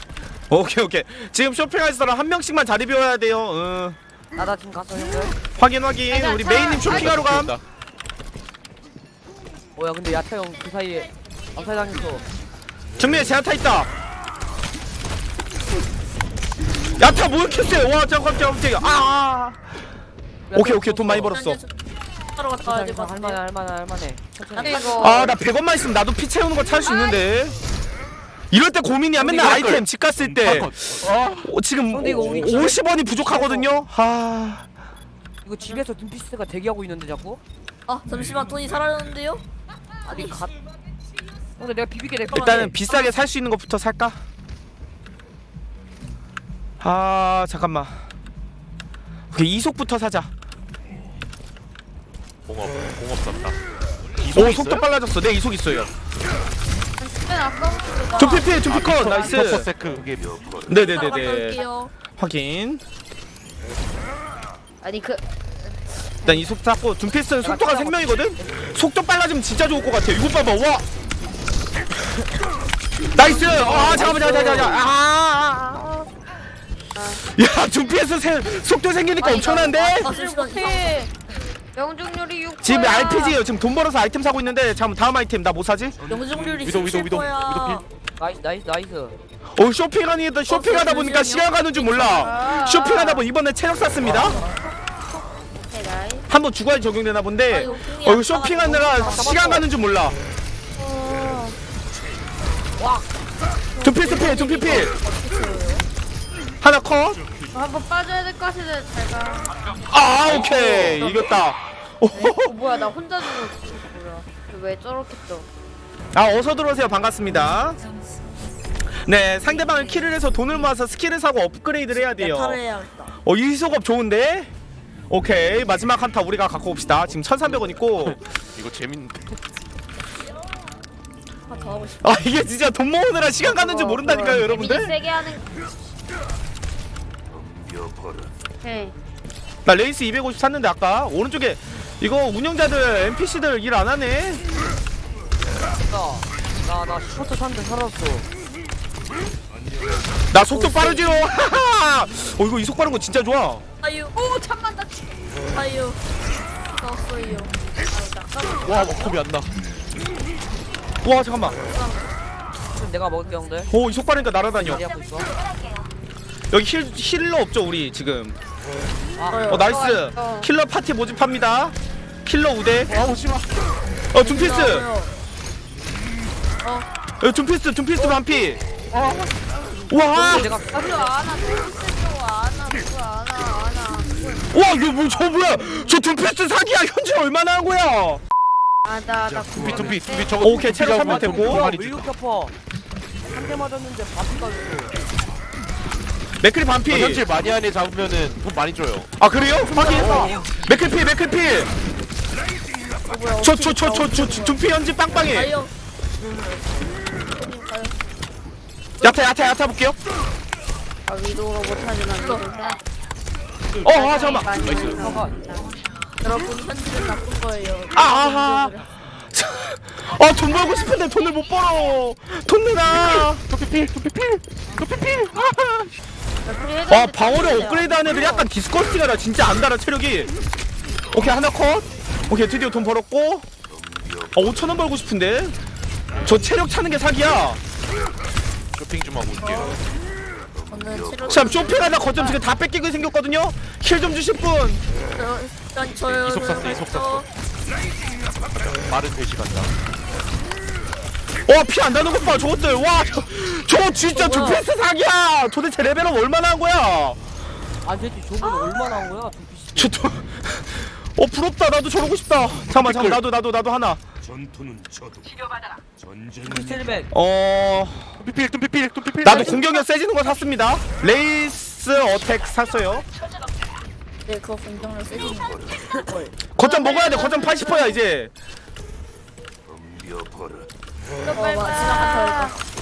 오케이 오케이. 지금 쇼핑할 사람 한 명씩만 자리 비워야 돼요. 응 나나 지금 갔어 형들. 확인 확인 우리 메인님 쇼핑하러 감. 뭐야 근데 야타 형그 사이에 암살당했어. 정면에 제한타 있다 야타 뭐 이렇게 세와 잠깐 깜짝이야 아 오케이 오케이 돈 많이 벌었어 하러 갔다 와야 될것 할만해 같은데. 할만해 할만해. 천천히. 이거. 아 나 100원만 있으면 나도 피 채우는 거찰수 있는데 이럴 때 고민이야 맨날 이거 아이템 걸. 집 갔을 때 아, 아, 어, 지금 근데 이거 우리 50원이 부족하거든요 아 이거 집에서 둠피스가 대기하고 있는데 자꾸. 아 잠시만 돈이 사라졌는데요? 아니 갓. 근데 내가 비비게 될 일단은 비싸게 살 수 있는 것부터 살까? 아 잠깐만 오케이 이속부터 사자 공업 공업 샀다 오 속도 빨라졌어 내 이속 있어요 맨 아까부터. 두피피 두피컷 나이스 퍼세크 그게 네네네네 갈게요. 확인 아니 그 일단 이속 잡고 둠피스는 속도가 생명이거든? 속도 빨라지면 진짜 좋을 것 같아 이거 봐봐 와 나이스 아 잠깐만 잠깐만 잠깐만 아, 야 둠피스 세, 속도 생기니까 엄청난데? 아 잠시만 이거 명중률이 6. 지금 RPG에요. 지금 돈 벌어서 아이템 사고 있는데 잠깐 다음 아이템. 나 뭐 사지? 영종률이 위도, 위도, 위도. 위도 나이스 나이스 나이스. 어 쇼핑하니 쇼핑하다 보니까 시간 가는 줄 몰라. 쇼핑하다 보니 이번에 체력 샀습니다. 오케이 나이. 한번 주관이 적용되나 본데 아, 어 이거 쇼핑하느라 시간 가는 줄 몰라. 두피스 필 두피 필. 하나 컷. 어, 한번 빠져야 될 것 같은데 잘 가. 아 오케이. 이겼다 어 뭐야 나 혼자 죽었어. 뭐야? 왜 저렇게 떠? 아 어서 들어오세요 반갑습니다 네 상대방을 킬을 해서 돈을 모아서 스킬을 사고 업그레이드를 해야 돼요 야타를 해야겠다. 어 이속업 좋은데 오케이 마지막 한타 우리가 갖고 옵시다 지금 1300원 있고 이거 재밌는데 하나 더 하고 싶어. 아 이게 진짜 돈 모으느라 시간 가는 줄 모른다니까요 데미지 여러분들 세게 하는. 오케이. 나 레이스 250 샀는데 아까 오른쪽에 이거 운영자들 NPC들 일 안 하네. 나 나 슈퍼트 샀는데 살았어. 나 속도 빠르지요. 어 이거 이속 빠른 거 진짜 좋아. 아유. 오 잠만 나 아유. 넣었어요. 와 먹컵이 안 나. 와 잠깐만. 지금 내가 먹을게 형들. 오 이속 빠르니까 날아다녀. 자리 하고 있어. 여기 힐, 힐러 없죠 우리 지금. 아, 어 나이스. 어. 킬러 파티 모집합니다 킬러 우대 아 오지마 어 둠피스 어. 어 둠피스 둠피스 반피 와 내가? 누구 안아? 누구 안아? 안아. 와 이거 뭐저 뭐야 저 둠피스 사기야 현질 얼마나 한 거야 아나나 둠피 둠피 둠피 저거 오케이, 체력 잡으면 한명 됐고. 와 많이 왜 뛴다. 이렇게 아파? 한대 맞았는데 바퀴 가지고. 맥클이 반피 어, 현질 많이 안에 잡으면은 돈 많이 줘요 아 그래요? 확인 맥클피 맥클피 저 저 저 저저 둠피 현질 빵빵해 야타 야타 야타 볼게요. 아 위도가 못하지만 위도 어 아, 잠깐만. 나이스. 여러분 현실은 나쁜 거예요. 아, 아, 아돈 벌고 싶은데 돈을 못 벌어. 돈 내놔. 둠피필 둠피필 둠피필. 아. 방어력 업그레이드 하는 애들이 약간 디스커스팅하다 진짜 안 달아 체력이. 오케이 하나 컷 오케이 드디어 돈 벌었고. 아 5천원 벌고 싶은데? 저 체력 차는 게 사기야. 쇼핑 좀 하고 올게요. 저는 치료. 참 쇼핑하다 거점 지금 다 뺏기고 생겼거든요? 힐좀 주실 분. 저, 일단 저요. 이속 샀어, 이속 샀어. 마른 돼지 같다 와 피 안 나는 것봐 저것들. 와저 저 진짜 저 뭐야? 패스 사기야. 도대체 레벨업 얼마나 한 거야? 아 새끼 저분 얼마나 한 거야? 저 도 어 부럽다. 나도 저러고 싶다. 잠깐만 잠깐만. 나도 나도 나도 하나. 전투는 저도. 전쟁은 스텔백. 어. 둠피필 둠피필 둠피필 나도 공격력 세지는 거 샀습니다. 레이스 어택 샀어요. 네, 그거 공격력 세지는 거. 거점 먹어야 돼. 거점 80%야 이제. 덤벼버려. 어,